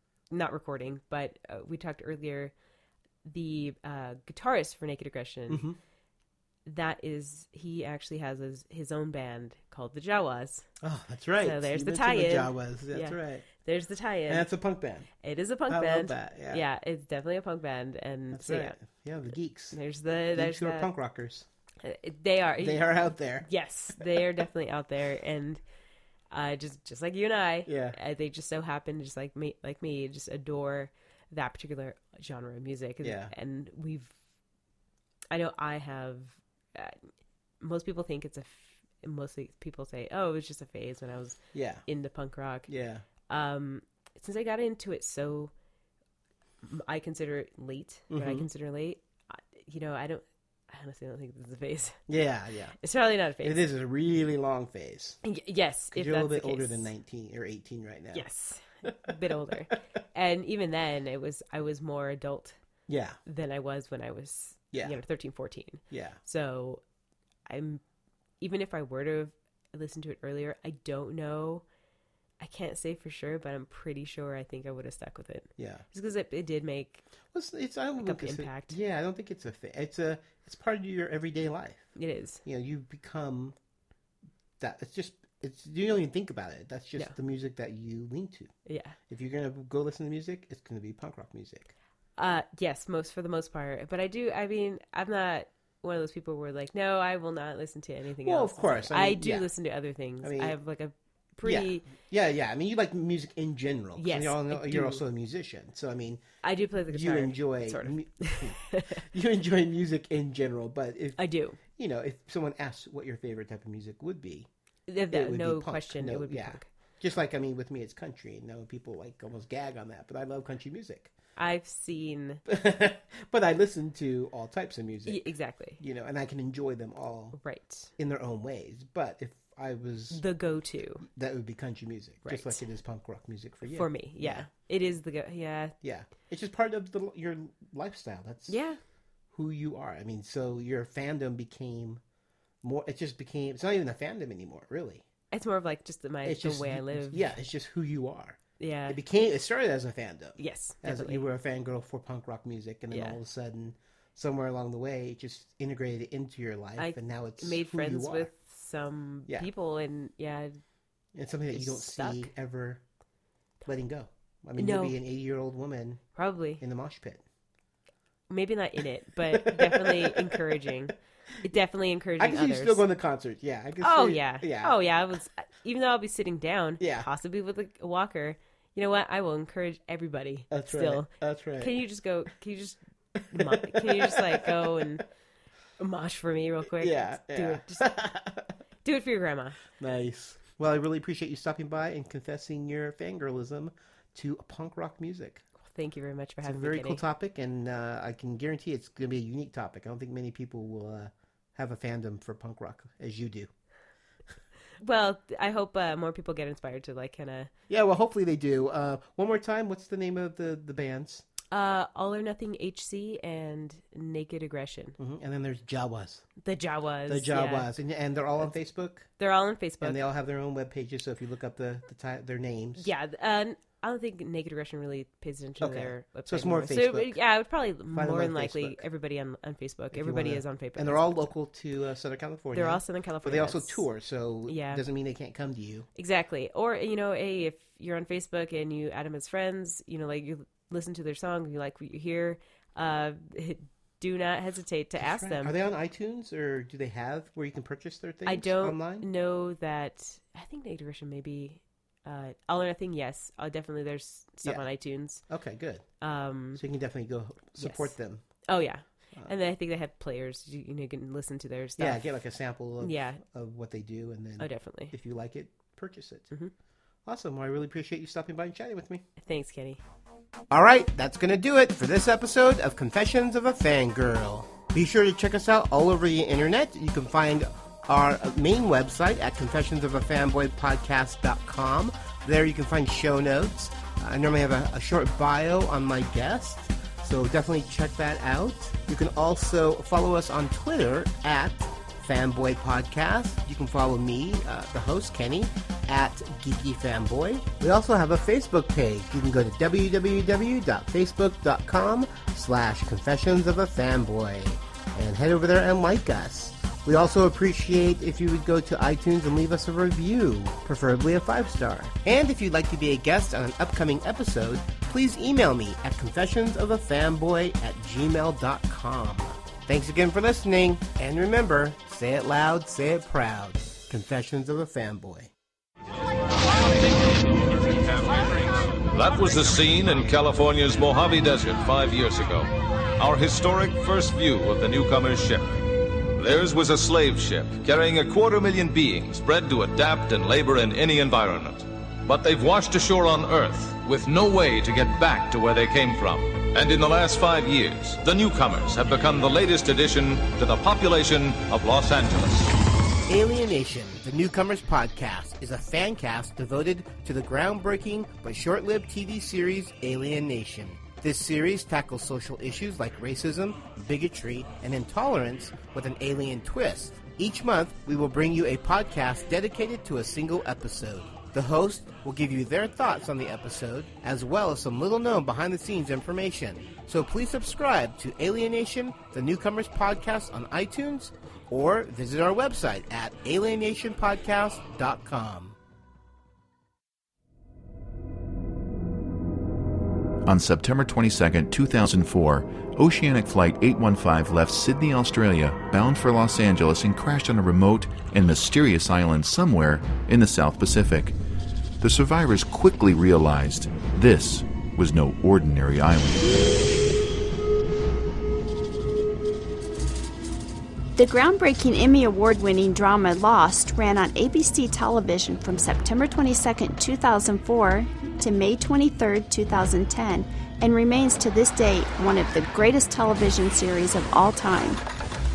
not recording but uh, we talked earlier the uh guitarist for naked aggression Mhm. that is he actually has his, his own band called the jawas Oh, that's right. So there's You the mentioned tie-in. Jawas. That's Yeah. right. there's the And tie-in that's a punk band. it is a punk I love band that. Yeah. yeah. it's definitely a punk band and That's so right. Yeah. the geeks. yeah there's the Geeks there's who are that. punk rockers. Uh, they are They are out there. Yes, they are definitely out there, and uh, just just like you and I, Yeah. uh, they just so happen, just like me, like me, just adore that particular genre of music. And, Yeah. and we've, I know I have. Uh, most people think it's a. f- Mostly people say, "Oh, it was just a phase when I was Yeah. into punk rock." Yeah. Um, since I got into it so, I consider it late. What I Mhm. consider late, I- you know, I don't. I honestly don't think this is a phase. Yeah. Yeah. It's probably not a phase. It is a really long phase. Y- yes, 'Cause if you're a that's little bit the older case. than 19 or 18 right now. Yes, a bit older, and even then, it was I was more adult Yeah. than I was when I was Yeah. you know 13, 14. Yeah. So I'm even if I were to have listened to it earlier, I don't know. I can't say for sure, but I'm pretty sure I think I would have stuck with it Yeah. just because it, it did make It's, it's I don't Like up think it's a- impact. yeah, I don't think it's a thing. It's a it's part of your everyday life. it is You know, you become that. It's just it's you don't even think about it. That's just No. the music that you lean to. yeah If you're gonna go listen to music, it's gonna be punk rock music. uh yes most for the most part. But I do I mean I'm not. One of those people where like, no, I will not listen to anything Well, else. of course, I, I mean, do yeah. listen to other things. I I, mean, have like a pretty Yeah, yeah. I mean, you like music in general. 'cause Yes, you all I know, do. you're also a musician. So I mean, I do play the you guitar. enjoy sort of. mu- you enjoy music in general. But if I do. you know, if someone asks what your favorite type of music would be, Th- th- would be no punk. question, No, it would be yeah. punk. just like I mean, with me, it's country. You know, people like almost gag on that, but I love country music. I've seen but I listen to all types of music, y- exactly you know, and I can enjoy them all right. in their own ways. But if I was, The go-to that would be country music, just Mm. Right. like it is punk rock music for you. for me, yeah. it is the go. Yeah, yeah, it's just part of the, your lifestyle. That's yeah, who you are. I mean, so your fandom became more. It just became. It's not even a fandom anymore, really. it's more of like just the, my It's the just way I live. Yeah, it's just who you are. yeah, It became. It started as a fandom. yes, as definitely. you were a fangirl for punk rock music, and then Yeah. all of a sudden, somewhere along the way, it just integrated it into your life, I and now it's made who friends you are. with some Yeah. people, and yeah, It's something that you it's don't see stuck. ever letting go. I mean, No. you'll be an eighty-year-old woman probably in the mosh pit. maybe not in it, but definitely encouraging. Definitely encouraging I can see you others. still going to concerts. Yeah, I can. Oh see, yeah. yeah. Oh yeah. I was even though I'll be sitting down, Yeah. possibly with a walker. You know what? I will encourage everybody. That's still, right. That's right. can you just go? Can you just? mo- can you just like go and mosh for me real quick? yeah, Just Do yeah. it. Just do it for your grandma. nice. Well, I really appreciate you stopping by and confessing your fangirlism to punk rock music. Thank you very much for It's a having me. very cool Kenny. topic, and uh, I can guarantee it's going to be a unique topic. I don't think many people will uh, have a fandom for punk rock as you do. Well, I hope uh, more people get inspired to like kind of Yeah, well, hopefully they do. Uh, one more time, what's the name of the, the bands? uh, all or nothing HC and naked aggression. hmm And then there's Jawas. The Jawas. The Mm-hmm. yeah. Jawas. And, and they're all on Facebook, They're all on Facebook. and they all have their own web pages, so if you look up the, the ti- their names. Yeah, th- and I don't think Naked Aggression really pays attention Okay. to their website. So it's more So, Facebook. yeah, I would probably them more on than likely Facebook. everybody on, on Facebook. Everybody wanna- is on Facebook. And they're all local to uh, Southern California. They're all Southern But California. they also that's- tour, so Yeah. it doesn't mean they can't come to you. Exactly. Or you know, hey, if you're on Facebook and you add them as friends, you know, like you listen to their song, you like what you hear, uh, do not hesitate to ask them. Are they on iTunes, or do they have where you can purchase their things I don't online? know that. I think Naked Aggression maybe. Uh, all or nothing. Yes, uh, definitely. There's stuff Yeah. on iTunes. Okay, good. Um, So you can definitely go support Yes. them. Oh yeah, and then I think they have players. You, you know, you can listen to their stuff. Yeah, get like a sample of, Yeah. of what they do, and then Oh, definitely. Mm-hmm. if you like it, purchase it. Awesome. Well, I really appreciate you stopping by and chatting with me. Thanks, Kenny. All right, that's going to do it for this episode of Confessions of a Fangirl. Be sure to check us out all over the internet. You can find our main website at confessionsofafanboypodcast.com. There you can find show notes. I normally have a, a short bio on my guest, so definitely check that out. You can also follow us on Twitter at Fanboy Podcast. You can follow me, uh, the host, Kenny, at Geeky Fanboy. We also have a Facebook page. You can go to www.facebook.com slash confessions of a fanboy and head over there and like us. We also appreciate if you would go to iTunes and leave us a review, preferably a five star. And if you'd like to be a guest on an upcoming episode, please email me at confessionsofafanboy at gmail.com. Thanks again for listening, and remember, say it loud, say it proud. Confessions of a Fanboy. That was the scene in California's Mojave Desert five years ago. Our historic first view of the newcomer's ship. Theirs was a slave ship carrying a quarter million beings bred to adapt and labor in any environment. But they've washed ashore on Earth with no way to get back to where they came from. And in the last five years, the newcomers have become the latest addition to the population of Los Angeles. Alienation, the Newcomers Podcast, is a fan cast devoted to the groundbreaking but short lived TV series Alienation. This series tackles social issues like racism, bigotry, and intolerance with an alien twist. Each month, we will bring you a podcast dedicated to a single episode. The host will give you their thoughts on the episode, as well as some little known behind the scenes information. So please subscribe to Alienation, the Newcomers Podcast on iTunes, or visit our website at alienationpodcast.com. On September 22, 2004, Oceanic Flight 815 left Sydney, Australia, bound for Los Angeles, and crashed on a remote and mysterious island somewhere in the South Pacific. The survivors quickly realized this was no ordinary island. The groundbreaking Emmy Award winning drama Lost ran on ABC television from September 22, 2004 to May 23, 2010, and remains to this day one of the greatest television series of all time.